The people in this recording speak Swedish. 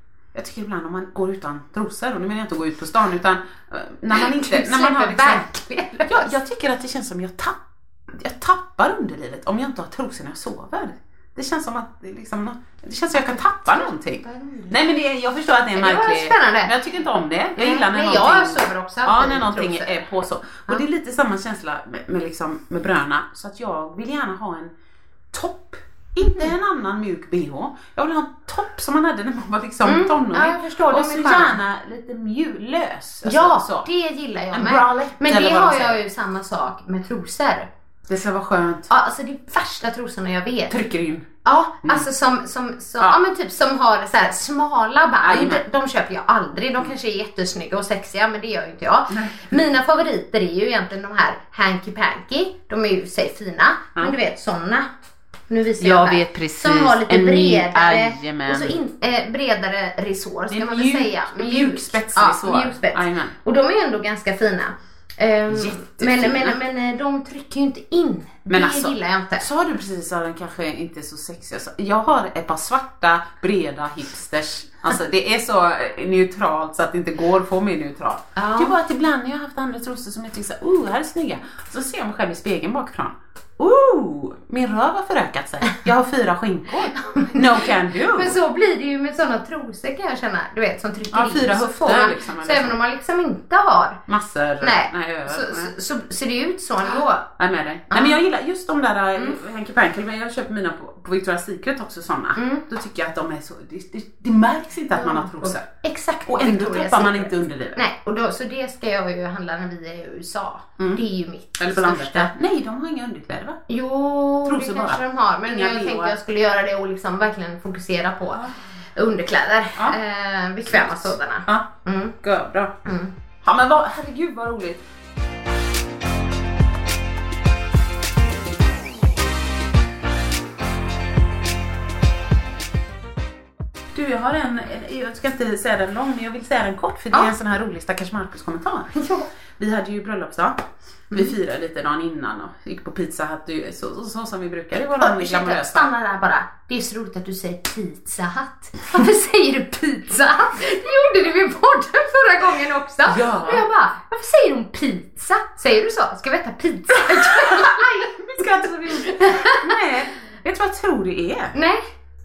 jag tycker ibland om man går utan trosor, och nu menar jag inte att gå ut på stan utan eh, när man inte, Du när man har släpper liksom, verkligen lös. jag, jag tycker att det känns som jag, tapp, jag tappar underlivet om jag inte har trosor när jag sover. Det känns som att det, är liksom, nå- det känns som jag kan tappa någonting. Nej men det, är- jag förstår att det är var märkligt. spännande. Men jag tycker inte om det. Jag Nej, gillar när men jag någonting... sover också Ja, alltid när i någonting trosor. är på så. Och det är lite samma känsla med, med, liksom, med bröna. Så att jag vill gärna ha en topp. Inte Mm. en annan mjuk bh. Jag vill ha en topp som man hade när man var liksom tonåring. Mm. ja, jag förstår. och Den så är skön. gärna lite mjul, lös. Alltså, Ja, så. det gillar jag En med. bralette Men eller det vad de har jag säger. ju samma sak med trosor. det ska vara skönt. Ja, alltså det är värsta trosorna jag vet. Trycker in. Ja, alltså som, som, som ja. Mm. Ja. men typ som har så här smala band. Jajamän. De köper jag aldrig. De kanske är jättesnygga och sexiga men det gör ju inte jag. Mina favoriter är ju egentligen de här Hanky Panky. De är ju i och för sig fina. Men du vet sådana. Nu visar jag, Jag här. vet precis. Som har lite En ny- bredare, Jajamän. och så in, eh, bredare resår Det ska är man väl mjuk- säga. mjuk spetsresår. Ja, mjuk spets. Jajamän. Och de är ju ändå ganska fina. Ehm, men, Jättefina. men, men eh, de trycker ju inte in. Men det alltså, gillar jag inte. Sa du precis att den kanske inte är så sexig? Alltså, Jag har ett par svarta, breda hipsters. Alltså det är så eh, neutralt så att det inte går att få mer neutralt. Det är bara att ibland när jag har haft andra trosor som jag tycker såhär, oh här är snygga. Så ser jag mig själv i spegeln bakifrån. Oh, min röv har förökat sig. Jag har fyra skinkor. No can do. Men så blir det ju med sådana trosor kan jag känna. Du vet som trycker Ja, in. fyra så höfter får man, liksom, eller Så även så. om man liksom inte har. Massor. Nej. jag- så, Så, så ser det ut så ändå. Jag är med dig. Nej, men jag gillar just de där eh, Hanky Panky, men jag köper mina på, på Victoria's Secret också sådana. Då tycker jag att de är så, det, det, det märks inte att man har trosor. Exakt. Och ändå Victoria's tappar man Secret. inte underlivet. Nej, och då, så det ska jag ju handla när vi är i USA. Det är ju mitt Mm. Eller på största. landet. Nej, de har inga underkläder va? Jo, Trosor det kanske bara. de har. Men Inga jag bh. tänkte jag skulle göra det och liksom verkligen fokusera på underkläder. Ja. Eh, bekväma sådana. Ja, Mm. Gud, bra. Ja men vad, herregud vad roligt. Du, jag har en, jag ska inte säga den lång, men jag vill säga den kort för det är Ja. en sån här rolig stackars Marcus-kommentar. Vi hade ju bröllopsdag. Vi Mm. firade lite dagen innan och gick på pizza hut, det är ju så, så, så som vi brukar i våra Ja, oh, Ursäkta, glamorösa. stanna där bara. Det är så roligt att du säger pizza hut. Varför säger du pizza hut? Det gjorde du vid podden förra gången också. Ja. Och jag bara, varför säger hon pizza? Säger du så? Ska vi äta pizza ikväll? Vi ska inte så roligt. Nej, vet du vad jag tror det är? Nej.